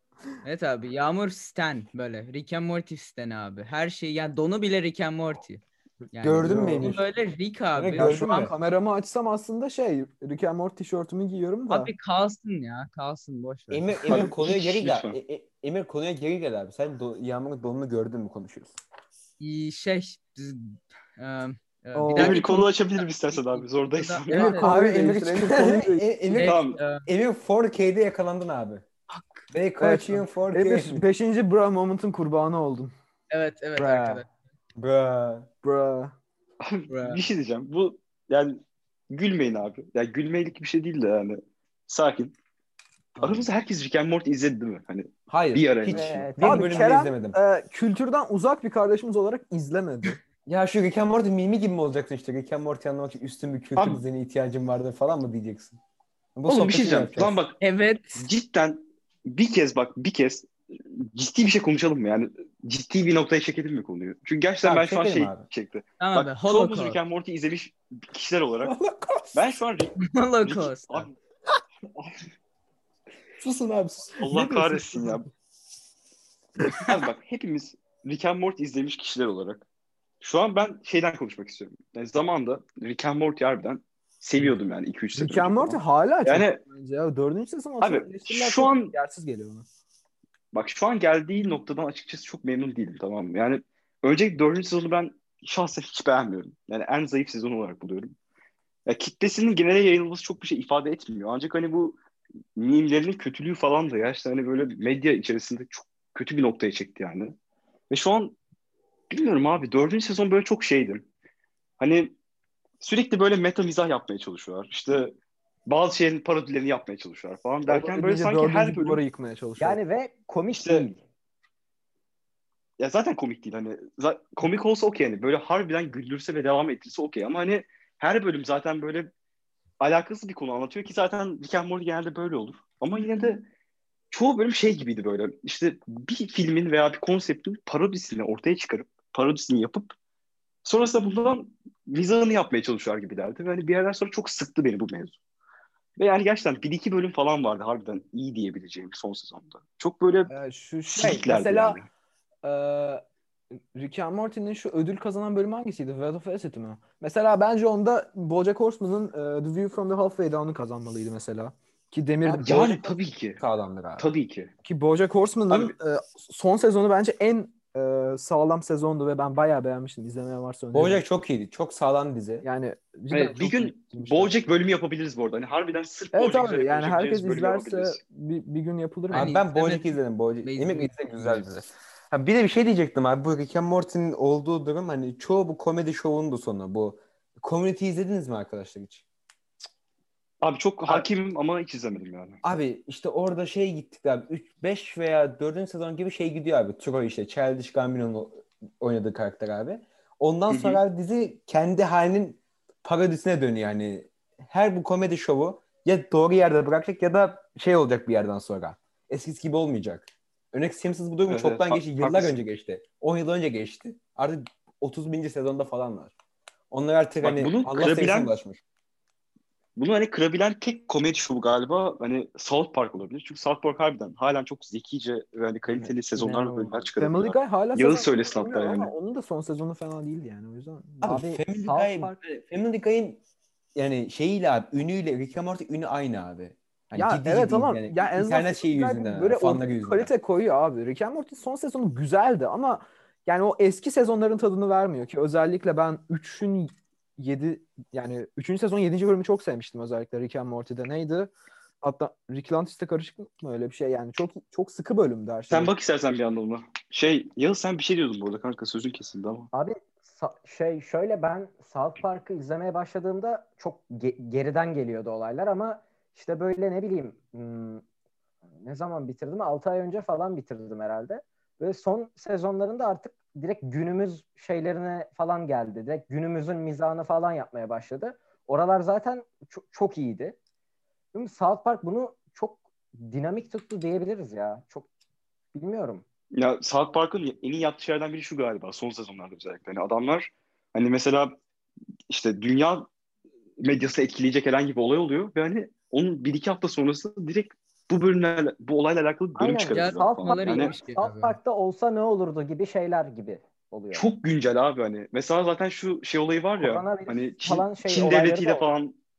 Evet abi Yağmur Stan böyle. Rick and Morty Stan abi. Her şey yani donu bile Rick and Morty. Yani Gördün mü Yo. Emir? Böyle Rick abi. Gördün Ya şu an mü? kameramı açsam aslında şey Rick and Morty tişörtümü giyiyorum da. Abi kalsın ya. Kalsın boş ver. Emir, Emir Abi, konuya hiç, geri gel. lütfen. E- e- Emir konuya geri gel abi. Sen do Yağmur'un donunu gördün mü konuşuyorsun? İyi, Şey. biz- e, e, bir Oo. dahaki Emir konu açabilirim istersen abi. Zordayız. Burada- Emir Evet. konuyu Abi, Emir, değiştir, Emir konuyu Emir, değiştir. Emir, Tamam. e, Emir 4K'de yakalandın abi. They Evet. caught you in 4K. Emir 5. bra moment'ın kurbanı oldun. evet evet Bra. arkadaşlar. Bruh. Bra. Bra. Bir şey diyeceğim. Bu yani gülmeyin abi. Yani gülmelik bir şey değil de yani. Sakin. Aramızda herkes Rick and Morty izledi değil mi? Hani Hayır. Bir ara Hiç. Evet. Bir Abi, bölümünü Kerem- izlemedim. Ee, kültürden uzak bir kardeşimiz olarak izlemedi. Ya şu Rick and Morty mimi gibi mi olacaksın işte? Rick and Morty anlamak için üstün bir kültür Abi- düzeni ihtiyacın vardı falan mı diyeceksin? Bu Oğlum bir sohbeti şey diyeceğim. yapacağız. Lan bak Evet. cidden bir kez bak bir kez ciddi bir şey konuşalım mı? Yani ciddi bir noktaya çekelim mi konuyu? Çünkü gerçekten Tamam, ben şu an çekelim şey abi. çekti. Tamam Bak abi. çoğumuz Rick Holocaust. and Morty izlemiş kişiler olarak. Allah kahretsin. Ben şu an Rick, Rick- Holocaust. Abi, Susun abi sus. Allah Ne diyorsun? kahretsin ya. Abi bak hepimiz Rick and Morty izlemiş kişiler olarak. Şu an ben şeyden konuşmak istiyorum. Yani zamanda Rick and Morty harbiden seviyordum yani 2-3 sene. Rick and önce Morty falan. hala çok Yani bence ya. Dördüncü sezon Abi, aslında eleştiriler şu çok an- yersiz geliyor bana. Bak şu an geldiği noktadan açıkçası çok memnun değilim tamam mı? Yani önceki dördüncü sezonu ben şahsen hiç beğenmiyorum. Yani en zayıf sezon olarak buluyorum. Ya kitlesinin genele yayılması çok bir şey ifade etmiyor. Ancak hani bu mimlerinin kötülüğü falan da gerçekten hani böyle medya içerisinde çok kötü bir noktaya çekti yani. Ve şu an bilmiyorum abi dördüncü sezon böyle çok şeydi. Hani sürekli böyle meta mizah yapmaya çalışıyorlar. İşte bazı şeylerin parodilerini yapmaya çalışıyorlar falan derken böyle Bizi sanki her dördüncü bölüm duvara yıkmaya çalışıyor. Yani ve komik İşte- değil. Ya zaten komik değil hani. Za- komik olsa okey hani. Böyle harbiden güldürse ve devam ettirse okey. Ama hani her bölüm zaten böyle alakasız bir konu anlatıyor ki zaten Rick and Morty genelde böyle olur. Ama yine de çoğu bölüm şey gibiydi böyle. İşte bir filmin veya bir konseptin parodisini ortaya çıkarıp, parodisini yapıp sonrasında bundan mizahını yapmaya çalışıyorlar gibilerdi. Ve hani bir yerden sonra çok sıktı beni bu mevzu. Ve yani gerçekten bir iki bölüm falan vardı harbiden iyi diyebileceğim son sezonda. Çok böyle Ee, şu şey şiklerdi mesela yani. eee Rick and Morty'nin şu ödül kazanan bölümü hangisiydi? World of Acid mi? Mesela bence onda BoJack Horseman'ın eee, The View from the Halfway Down'u kazanmalıydı mesela. Ki Demir Abi, Bo- Yani tabii ki. Sağlamdır abi. Tabii ki. ki BoJack Horseman'ın Abi- eee, son sezonu bence en eee, sağlam sezondu ve ben bayağı beğenmiştim. İzlemeye varsa öneririm. Bojack çok iyiydi. Çok sağlam dizi. yani cidden Evet, bir çok iyi gün bitirmişler. Bojack bölümü yapabiliriz bu arada. Hani harbiden sırf Evet Bojack abi üzerine yani konuşabileceğimiz herkes bölümü izlerse yapabiliriz. bir, bir gün yapılır. Hani Abi ben Bojack izlemek- izledim. Bojack. Ben Emir izledim. izle güzel dizi. Ha, bir de bir şey diyecektim abi. Bu Rick and Morty'nin olduğu durum hani çoğu bu komedi şovunun da sonu. Bu Community izlediniz mi arkadaşlar hiç? Abi çok hakimim ama hiç izlemedim yani. Abi işte orada şey gittik abi. 3 5 veya 4. sezon gibi şey gidiyor abi. Troy işte Childish Gambino'nun oynadığı karakter abi. Ondan Hı hı. sonra abi dizi kendi halinin parodisine dönüyor yani. Her bu komedi şovu ya doğru yerde bırakacak ya da şey olacak bir yerden sonra. Eskisi gibi olmayacak. Örnek Simpsons bu durum Evet, çoktan evet, geçti. hak- Yıllar haklısın. önce geçti. 10 yıl önce geçti. Artık 30. sezonda falanlar. Onlar artık Bak hani bunu Allah kırabilen- sayısına ulaşmış. Bunu hani kırabilen tek komedi şovu galiba hani South Park olabilir. Çünkü South Park harbiden halen çok zekice ve hani kaliteli sezonlar ve İnanılmaz. bölümler Family çıkarıyor. Guy hala Yağız sezon söylesin hatta bilmiyorum yani. Ama onun da son sezonu fena değildi yani o yüzden. Abi, Abi, Family South Guy- Park- Family Guy'in yani şeyiyle abi, ünüyle Rick and Morty ünü aynı abi. Hani ya ciddi evet ciddi ama yani ya en azından internet şeyi Family Guy yüzünden, böyle böyle o fanları yüzünden. kalite koyuyor abi. Rick and Morty son sezonu güzeldi ama yani o eski sezonların tadını vermiyor ki özellikle ben 3'ün 7 yani 3. sezon 7. bölümü çok sevmiştim özellikle Rick and Morty'de neydi? Hatta Rick Lantis'te karışıklık mı öyle bir şey yani çok çok sıkı bölümdü her şey. Sen bak istersen bir anda ona. Şey Yağız sen bir şey diyordun burada kanka sözün kesildi ama. Abi sa- şey şöyle ben South Park'ı izlemeye başladığımda çok ge- geriden geliyordu olaylar ama işte böyle ne bileyim hmm, ne zaman bitirdim? 6 ay önce falan bitirdim herhalde. Böyle son sezonlarında artık direkt günümüz şeylerine falan geldi. Direkt günümüzün mizahını falan yapmaya başladı. Oralar zaten çok, çok iyiydi. Değil mi? South Park bunu çok dinamik tuttu diyebiliriz ya. Çok bilmiyorum. Ya South Park'ın en iyi yaptığı şeylerden biri şu galiba son sezonlarda özellikle. Hani adamlar hani mesela işte dünya medyası etkileyecek herhangi bir olay oluyor ve hani onun bir iki hafta sonrası direkt bu bölümlerle, bu olayla alakalı bir bölüm Aynen. Ya, çıkarıyorlar şey falan. South Park'ta, Yani iyiymiş ki. South Park'ta olsa ne olurdu gibi şeyler gibi oluyor. Çok güncel abi hani. Mesela zaten şu şey olayı var ya. Koronavirüs Hani Çin, falan şey Çin olayları devletiyle da- falan.